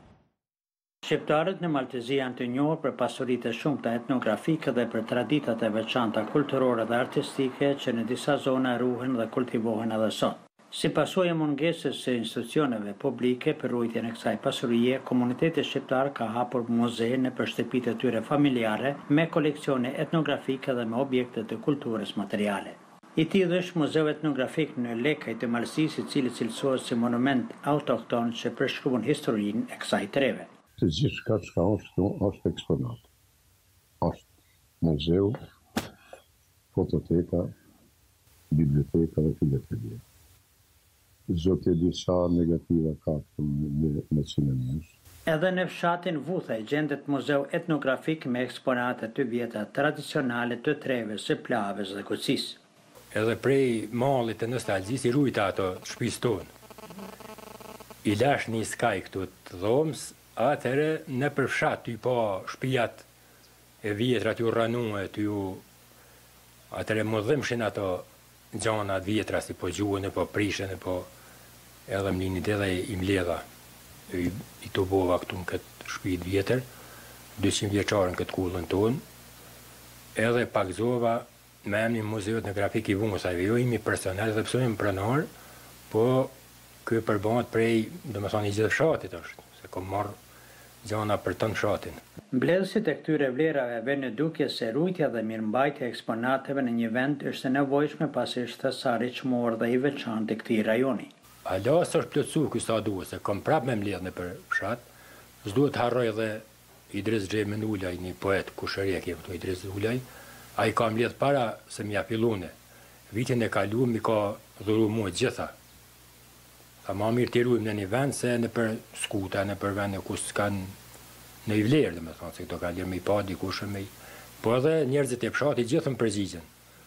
Shqiptarët në Mal të Zi janë të njohur për pasuritë e shumta etnografike dhe për traditat e veçanta kulturore dhe artistike që në disa zona ruhen dhe kultivohen edhe sot. Si pasojë e mungesës së institucioneve publike për ruajtjen e kësaj pasurie, komuniteti shqiptar ka hapur muze nëpër shtëpitë e tyre familjare me koleksione etnografike dhe me objekte të kulturës materiale. I tillë është Muzeu Etnografik në Lekaj të Malësisë i cili cilësohet si monument autokton që përshkruan historinë e kësaj treve. Gjithçka çka është këtu është eksponat. Është muzeu, fototeka, biblioteka dhe filatelia. Zoti e di sa negativa ka këtu në Maqin e Moshë. Edhe në fshatin Vuthaj gjendet muzeu etnografik me eksponate të vjetra tradicionale të trevës së Plavës dhe Gucisë. Edhe prej mallit e nostalgjisë i rujta ato t'shpisë tonë. I lash ni skaj këtu t'dhomës, atëhere nëpër fshat tuj pa shpijat e vjetra tuj u rrënue, tuj, atëhere mu dhimbshin ato Gjanat e vjetra si po gjuhen e po prishen e po edhe m'lindi edhe i mbledha i tubova këtu në këtë shpi të vjetër dyqind vjeçar në këtë kullën tonë edhe pagëzova me emnin Muzeu Etnografik i Vuthajve jo imi personal edhe pse jam pronar po ky përbëhet prej domethënë i gjithë fshatit është se kam marrë Gjana për tën fshatin. Mbledhësit e këtyre vlerave venë në dukje se ruajtja dhe mirëmbajtja e eksponateve në një vend është e nevojshme pasi është thesar i çmuar dhe i veçantë i këtij rajoni. Hala s'është plotësu ky sa duhet se kam prapë me mbledh nëpër fshat. S'duhet të harroj dhe Idriz Xhem Ulaj një poet kushëri e kemi këtu Idriz Ulaj ai ka mbledh para se me ia fillu unë. Vitin e kaluem m'i ka dhuru mua gjitha. Tha ma mirë t'i rujmë në një vend se nëpër skuta nëpër vende ku s'kan nonj vlerë domethënë se këto kanë vlerë me i pa dikush e me i po. Edhe njerëzit e fshatit gjithë më përgjigjen